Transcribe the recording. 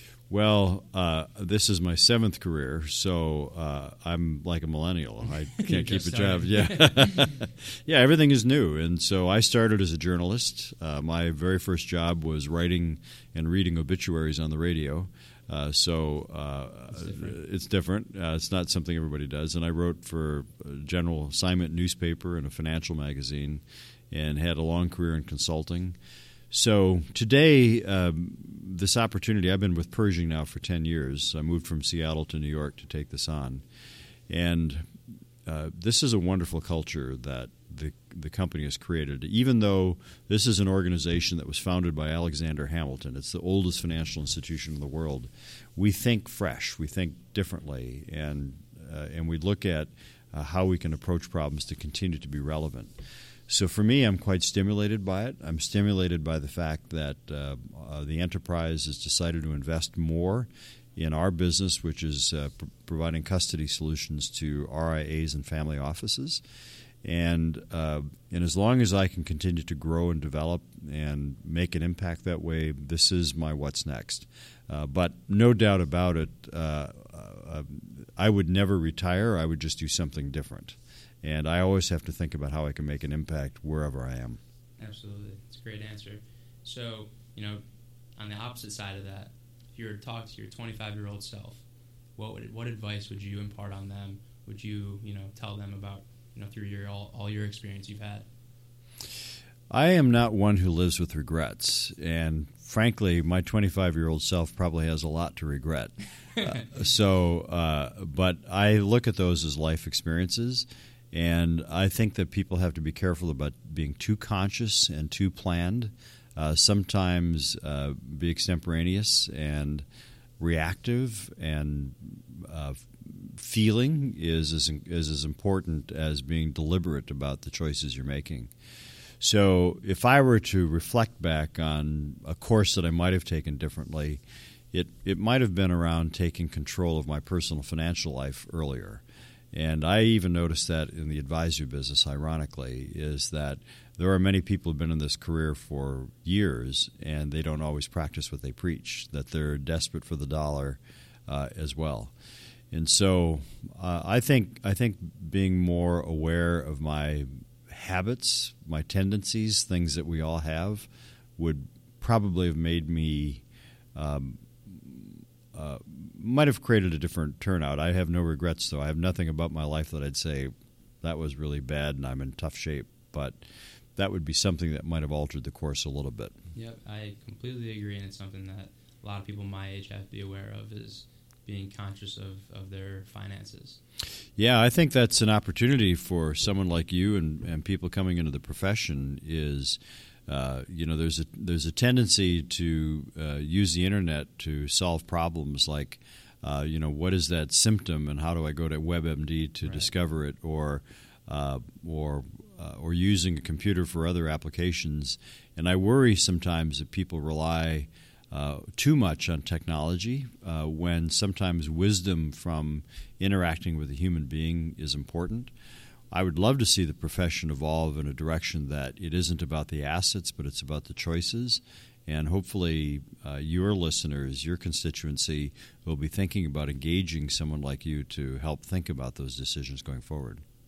Well, uh, this is my seventh career, so uh, I'm like a millennial. I can't keep a job. Yeah, yeah. Everything is new, and so I started as a journalist. Uh, my very first job was writing and reading obituaries on the radio. Uh, so uh, it's different. It's, different. Uh, it's not something everybody does. And I wrote for a general assignment newspaper and a financial magazine, and had a long career in consulting. So today, um, this opportunity, I've been with Pershing now for 10 years. I moved from Seattle to New York to take this on. And uh, this is a wonderful culture that the, company has created. Even though this is an organization that was founded by Alexander Hamilton, it's the oldest financial institution in the world, we think fresh, we think differently, and, uh, and we look at uh, how we can approach problems to continue to be relevant. So for me, I'm quite stimulated by it. I'm stimulated by the fact that uh, uh, the enterprise has decided to invest more in our business, which is uh, pr- providing custody solutions to RIAs and family offices. And uh, and as long as I can continue to grow and develop and make an impact that way, this is my what's next. Uh, but no doubt about it, uh, I would never retire. I would just do something different and I always have to think about how I can make an impact wherever I am. Absolutely, it's a great answer. So, you know, on the opposite side of that, if you were to talk to your 25 year old self, what would, what advice would you impart on them? Would you, you know, tell them about, you know, through your all, all your experience you've had? I am not one who lives with regrets, and frankly, my 25 year old self probably has a lot to regret. uh, so, uh, but I look at those as life experiences and I think that people have to be careful about being too conscious and too planned. Uh, sometimes uh, be extemporaneous and reactive and uh, feeling is as, is as important as being deliberate about the choices you're making. So, if I were to reflect back on a course that I might have taken differently, it, it might have been around taking control of my personal financial life earlier. And I even noticed that in the advisory business, ironically, is that there are many people who've been in this career for years and they don't always practice what they preach, that they're desperate for the dollar uh, as well. And so uh, I think I think being more aware of my habits, my tendencies, things that we all have, would probably have made me um, uh, might have created a different turnout. I have no regrets, though. I have nothing about my life that I'd say that was really bad and I'm in tough shape. But that would be something that might have altered the course a little bit. Yep, I completely agree, and it's something that a lot of people my age have to be aware of is being conscious of, of their finances. Yeah, I think that's an opportunity for someone like you and, and people coming into the profession is – uh, you know, there's a there's a tendency to uh, use the internet to solve problems like, uh, you know, what is that symptom and how do I go to WebMD to right. discover it, or uh, or uh, or using a computer for other applications. And I worry sometimes that people rely too much on technology when sometimes wisdom from interacting with a human being is important. I would love to see the profession evolve in a direction that it isn't about the assets, but it's about the choices. And hopefully, uh, your listeners, your constituency, will be thinking about engaging someone like you to help think about those decisions going forward.